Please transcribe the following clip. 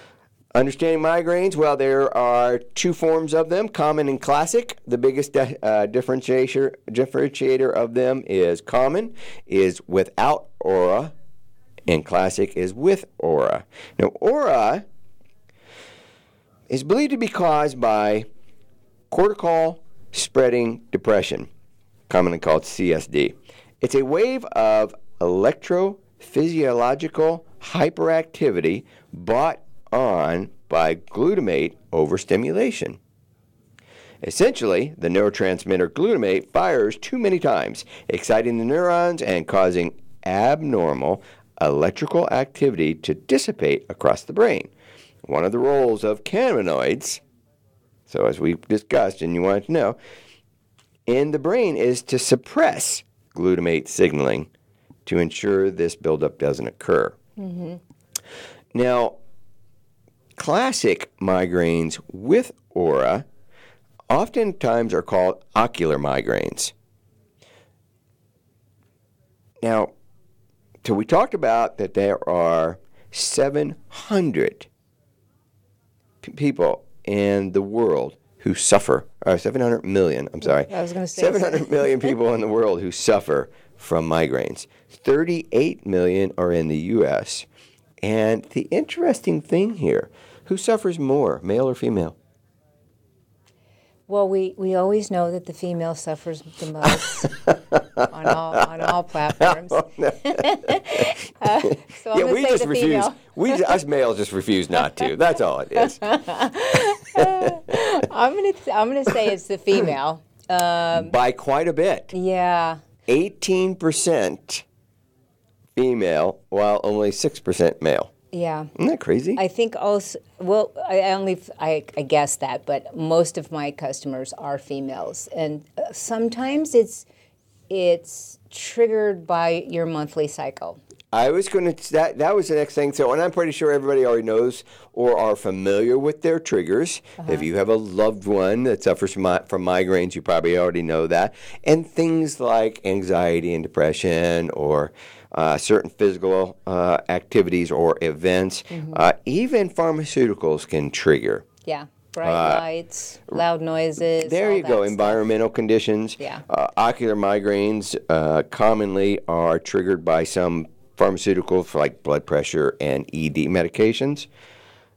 Understanding migraines, well, there are two forms of them, common and classic. The biggest uh, differentiator, differentiator of them is common, is without aura, and classic is with aura. Now, aura is believed to be caused by cortical spreading depression, commonly called CSD. It's a wave of electrophysiological hyperactivity brought on by glutamate overstimulation. Essentially, the neurotransmitter glutamate fires too many times, exciting the neurons and causing abnormal electrical activity to dissipate across the brain. One of the roles of cannabinoids, so as we discussed and you wanted to know, in the brain is to suppress glutamate signaling to ensure this buildup doesn't occur. Mm-hmm. Now, classic migraines with aura oftentimes are called ocular migraines. Now, so we talked about that there are 700 p- people in the world who suffer, or 700 million, I'm sorry. I was gonna say 700 million people in the world who suffer from migraines. 38 million are in the U.S. And the interesting thing here, who suffers more, male or female? Well, we, we always know that the female suffers the most on all on all platforms. Uh, so I'm yeah, we say just the refuse. female. We us males just refuse not to. That's all it is. I'm gonna I'm gonna say it's the female. By quite a bit. Yeah. 18% female, while only 6% male. Yeah. Isn't that crazy? I think also, well, I only, I, I guess that, but most of my customers are females. And uh, sometimes it's, it's triggered by your monthly cycle. I was going to that that was the next thing. So, and I'm pretty sure everybody already knows or are familiar with their triggers. If you have a loved one that suffers from, from migraines, you probably already know that. And things like anxiety and depression, or uh, certain physical uh, activities or events, uh, even pharmaceuticals can trigger. Yeah. Bright lights, loud noises. Uh, There you go. stuff. Environmental conditions. Yeah. Uh, ocular migraines uh, commonly are triggered by some pharmaceuticals like blood pressure and ED medications.